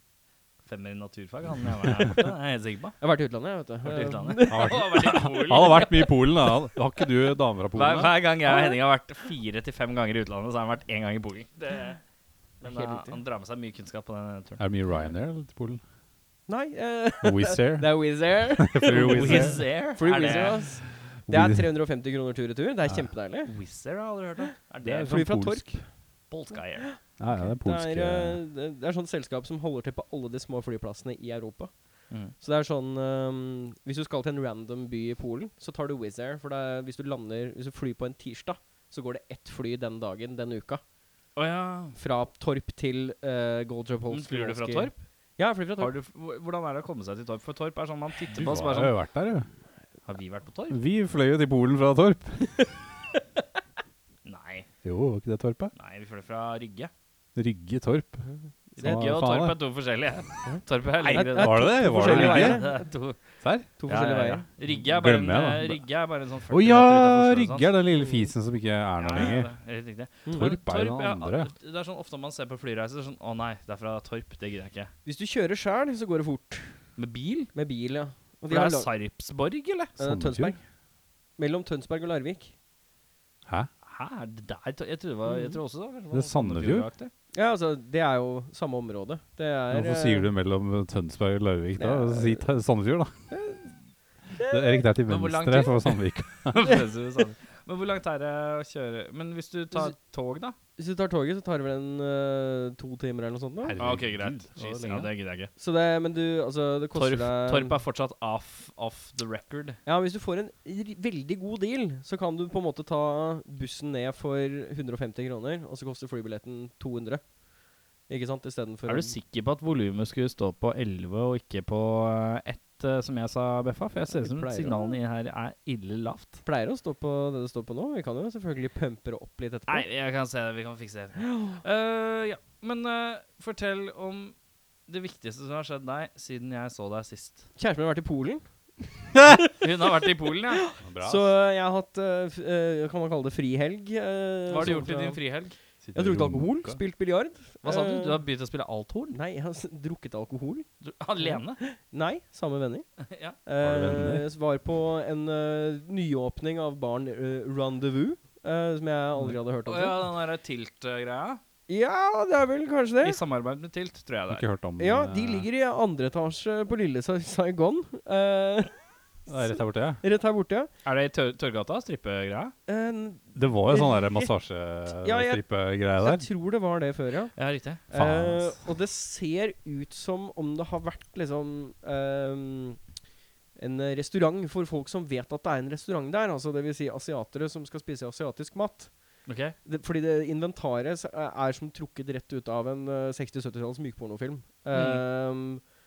femmer i naturfag? Han jeg var her borte, det er jeg helt sikker på. Jeg har vært i utlandet, jeg, vet du. Vært i Eh, utlandet. Han har Vært i Polen. Han har vært mye i Polen. da. Har ikke du damer fra Hver, Polen? da? hver gang jeg og Henning har vært fire til fem ganger i utlandet, så har han vært én gang i Polen. Det, men Helt da, riktig. han drar med seg mye kunnskap på den turen. Er det mye Ryanair eller til Polen? Nei, eh, Wizz Air? det er Wizz Air. Flyr Wizz Air. Wizz Air? Free Er Wizz Air, det- ass. Det er 350 kroner tur-retur. Det er kjempedeilig. Wizz Air har jeg aldri hørt om. Er Det er det Fly fra sånn polsk. Torp. Polska Air? Ja, ja, det er Det er, polske eh, det det er sånn selskap som holder til på alle de små flyplassene i Europa. Mm. Så det er sånn ehm, Hvis du skal til en random by i Polen, så tar du Wizz Air. For det er, hvis du lander Hvis du flyr på en tirsdag, så går det ett fly den dagen, den uka. Å ja. Fra Torp til uh, Goldjopolsk. Flyr du fra Torp? Ja, jeg flyr fra Har Torp. du, hvor- hvordan er det å komme seg til Torp? For Torp er sånn man Du titter på oss har bare sånn jo vært der, jo. Har vi vært på Torp? Vi fløy jo til Polen fra Torp. Nei. Jo, var ikke det Torpet? Nei, vi fløy fra Rygge. Rygge Torp. Rygge og faen, Torp da. er to forskjellige. Torp er lengre. Nei, Var det det? Var det forskjellige Rygge? veier. Det er to Ja, To Serr? forskjellige ja, ja. veier. Rygge er bare en, Glemmer jeg, da. Rygge er bare en sånn 40 Å ja! meter utenfor Oslo, Rygge sant? er den lille fisen som ikke er Ja, noe ja, lenger. det er helt riktig. Mm. Torp er jo den ja, andre. Det er sånn ofte man ser på flyreiser sånn Å nei, det er fra Torp. Det gidder jeg ikke. Hvis du kjører sjøl, så går det fort. Med bil? Med bil, ja. Og For det er Sarpsborg, eller? eh, Sandefjord? Tønsberg. Mellom Tønsberg og Larvik. Hæ? Hæ, er det der Tor- Jeg trodde det var Jeg tror også det var- Det er Sandefjord. Sandefjord-aktig. Ja, altså, det er jo samme område. Det er Hvorfor sier du mellom Tønsberg og Larvik, da? Ja. Si Tø- Sandefjord, da. Det- Erik, det er til Men hvor lang venstre tid? for Sandvik. Men hvor langt er det å kjøre Men hvis du tar tog, da? eh, Hvis du tar toget, så tar det vel en eh, to timer eller noe sånt. Da. Ah, ok, greit. Herregud, Jeez, så ja, lenge. det gidder jeg ikke. Så det, men du, altså, det koster Torp, deg Torp er fortsatt off, off the record. Ja, Hvis du får en r veldig god deal, så kan du på en måte ta bussen ned for 150 kroner, og så koster flybilletten 200. Ikke sant? Istedenfor Er du sikker på at volumet skulle stå på 11 og ikke på eh, 1, eh, som jeg sa, Beffa? For jeg ser ut som Pleier å- signalene i her er ille lavt. pleier å stå på det det står på nå. Vi kan jo selvfølgelig pumpe det opp litt etterpå. Nei, jeg kan se det. Vi kan fikse det. Eh, ja. Men eh, fortell om det viktigste som har skjedd deg siden jeg så deg sist. Kjæresten min har vært i Polen. Hun har vært i Polen, ja. Så jeg har hatt eh, f eh, Kan man kalle det frihelg? eh, Hva har du sånn gjort i fra- din frihelg? Sitter Jeg har drukket og alkohol, runker. spilt biljard. Hva sa du? eh, Du har begynt å spille althorn? Nei, jeg har s- drukket alkohol. Du- Alene? Nei, samme venner. Ja. Har du venner? Eh, s- var på en eh, nyåpning av baren eh, Rendezvous, eh, som jeg aldri hadde hørt Å om ja, før. den der Tilt-greia. Ja, det er vel kanskje I det. samarbeid med Tilt, tror jeg Har det er. Ikke hørt om Ja, eh, de ligger i andre etasje på lille Sa- Saigon. eh, det er Rett her borte, ja. rett her borte. Eh, Er det i Tør- Torgata? Strippegreia? En- Det var jo sånn der Ja, jeg- massasjestrippegreie jeg der. tror det var det før, ja. Ja, riktig. Faen, ass. Eh, og det ser ut som om det har vært liksom eh, en restaurant for folk som vet at det er en restaurant der. Altså Dvs. Si asiatere som skal spise asiatisk mat. Ok. Det, fordi det inventaret s- eh, er som trukket rett ut av en eh, 60-70-talls mykpornofilm. Eh,